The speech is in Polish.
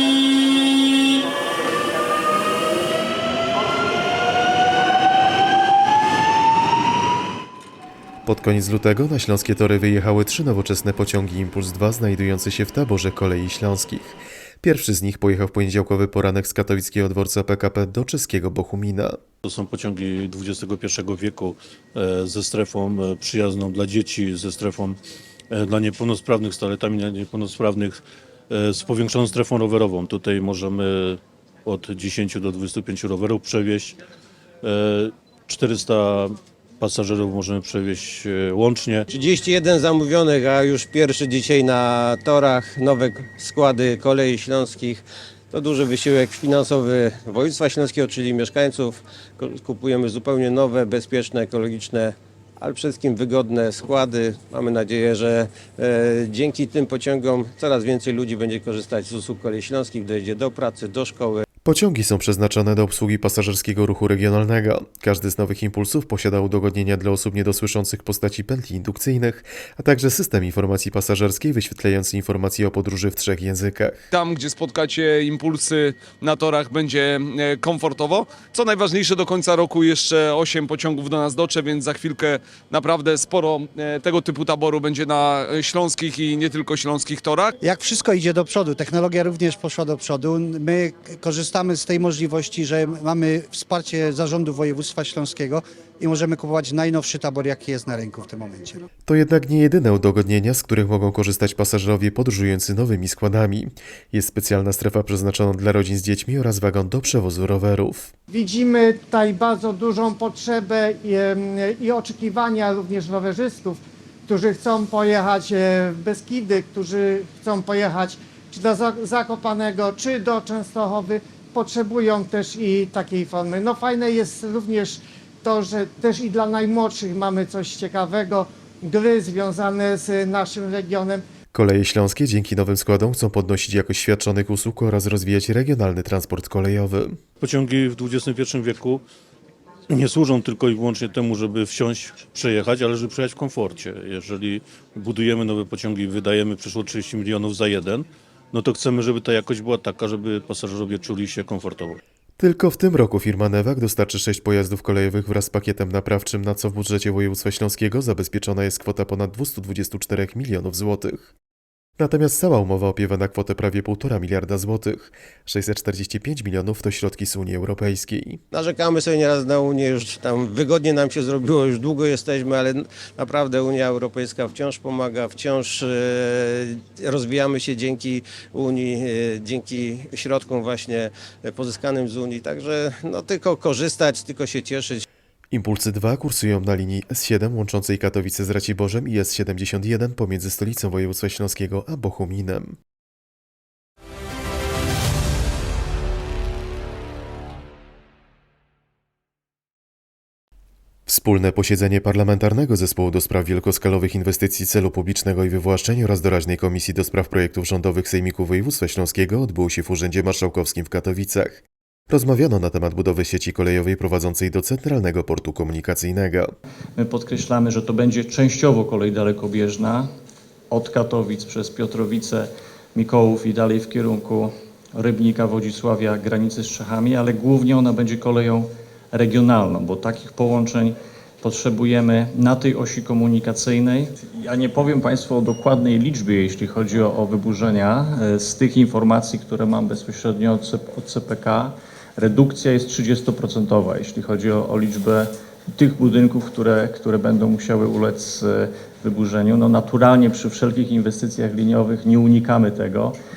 Pod koniec lutego na śląskie tory wyjechały trzy nowoczesne pociągi Impuls 2 znajdujące się w taborze kolei śląskich. Pierwszy z nich pojechał w poniedziałkowy poranek z katowickiego dworca PKP do czeskiego Bochumina. To są pociągi XXI wieku e, ze strefą e, przyjazną dla dzieci, ze strefą e, dla niepełnosprawnych, z toaletami dla niepełnosprawnych, z powiększoną strefą rowerową. Tutaj możemy od 10 do 25 rowerów przewieźć. E, 400 pasażerów możemy przewieźć e, łącznie. 31 zamówionych, a już pierwszy dzisiaj na torach, nowe składy kolei śląskich. To duży wysiłek finansowy województwa śląskiego, czyli mieszkańców. Kupujemy zupełnie nowe, bezpieczne, ekologiczne, ale przede wszystkim wygodne składy. Mamy nadzieję, że e, dzięki tym pociągom coraz więcej ludzi będzie korzystać z usług kolei śląskich, dojdzie do pracy, do szkoły. Pociągi są przeznaczone do obsługi pasażerskiego ruchu regionalnego. Każdy z nowych impulsów posiada udogodnienia dla osób niedosłyszących w postaci pętli indukcyjnych, a także system informacji pasażerskiej wyświetlający informacje o podróży w trzech językach. Tam, gdzie spotkacie impulsy na torach, będzie e, komfortowo. Co najważniejsze, do końca roku jeszcze 8 pociągów do nas dotrze, więc za chwilkę naprawdę sporo e, tego typu taboru będzie na e, śląskich i nie tylko śląskich torach. jak wszystko idzie do przodu, technologia również poszła do przodu. My korzystamy z tej możliwości, że mamy wsparcie zarządu województwa śląskiego i możemy kupować najnowszy tabor, jaki jest na rynku w tym momencie. To jednak nie jedyne udogodnienia, z których mogą korzystać pasażerowie podróżujący nowymi składami. Jest specjalna strefa przeznaczona dla rodzin z dziećmi oraz wagon do przewozu rowerów. Widzimy tutaj bardzo dużą potrzebę i, i oczekiwania również rowerzystów, którzy chcą pojechać e, w Beskidy, którzy chcą pojechać czy do Za- Zakopanego, czy do Częstochowy. Potrzebują też i takiej formy. No fajne jest również to, że też i dla najmłodszych mamy coś ciekawego, gry związane z naszym regionem. Koleje śląskie dzięki nowym składom chcą podnosić jakość świadczonych usług oraz rozwijać regionalny transport kolejowy. Pociągi w XXI wieku nie służą tylko i wyłącznie temu, żeby wsiąść, przejechać, ale żeby przejechać w komforcie. Jeżeli budujemy nowe pociągi i wydajemy przeszło 30 milionów za jeden, no to chcemy, żeby ta jakość była taka, żeby pasażerowie czuli się komfortowo. Tylko w tym roku firma Newak dostarczy 6 pojazdów kolejowych wraz z pakietem naprawczym, na co w budżecie województwa śląskiego zabezpieczona jest kwota ponad 224 milionów złotych. Natomiast cała umowa opiewa na kwotę prawie 1,5 miliarda złotych. 645 milionów to środki z Unii Europejskiej. Narzekamy sobie nieraz na Unię, już tam wygodnie nam się zrobiło, już długo jesteśmy, ale naprawdę Unia Europejska wciąż pomaga, wciąż e, rozwijamy się dzięki Unii, e, dzięki środkom właśnie pozyskanym z Unii, także no tylko korzystać, tylko się cieszyć. Impulsy 2 kursują na linii S7 łączącej Katowice z Raciborzem i S71 pomiędzy stolicą województwa śląskiego a Bochuminem. Wspólne posiedzenie Parlamentarnego Zespołu do Spraw Wielkoskalowych Inwestycji Celu Publicznego i Wywłaszczeń oraz doraźnej Komisji do Spraw Projektów Rządowych Sejmiku Województwa Śląskiego odbyło się w Urzędzie Marszałkowskim w Katowicach. Rozmawiano na temat budowy sieci kolejowej prowadzącej do Centralnego Portu Komunikacyjnego. My podkreślamy, że to będzie częściowo kolej dalekobieżna od Katowic przez Piotrowice, Mikołów i dalej w kierunku Rybnika, Wodzisławia, granicy z Czechami, ale głównie ona będzie koleją regionalną, bo takich połączeń potrzebujemy na tej osi komunikacyjnej. Ja nie powiem Państwu o dokładnej liczbie, jeśli chodzi o, o wyburzenia. E, Z tych informacji, które mam bezpośrednio od, od CPK, redukcja jest 30%, jeśli chodzi o, o liczbę tych budynków, które, które będą musiały ulec e, wyburzeniu. No naturalnie przy wszelkich inwestycjach liniowych nie unikamy tego.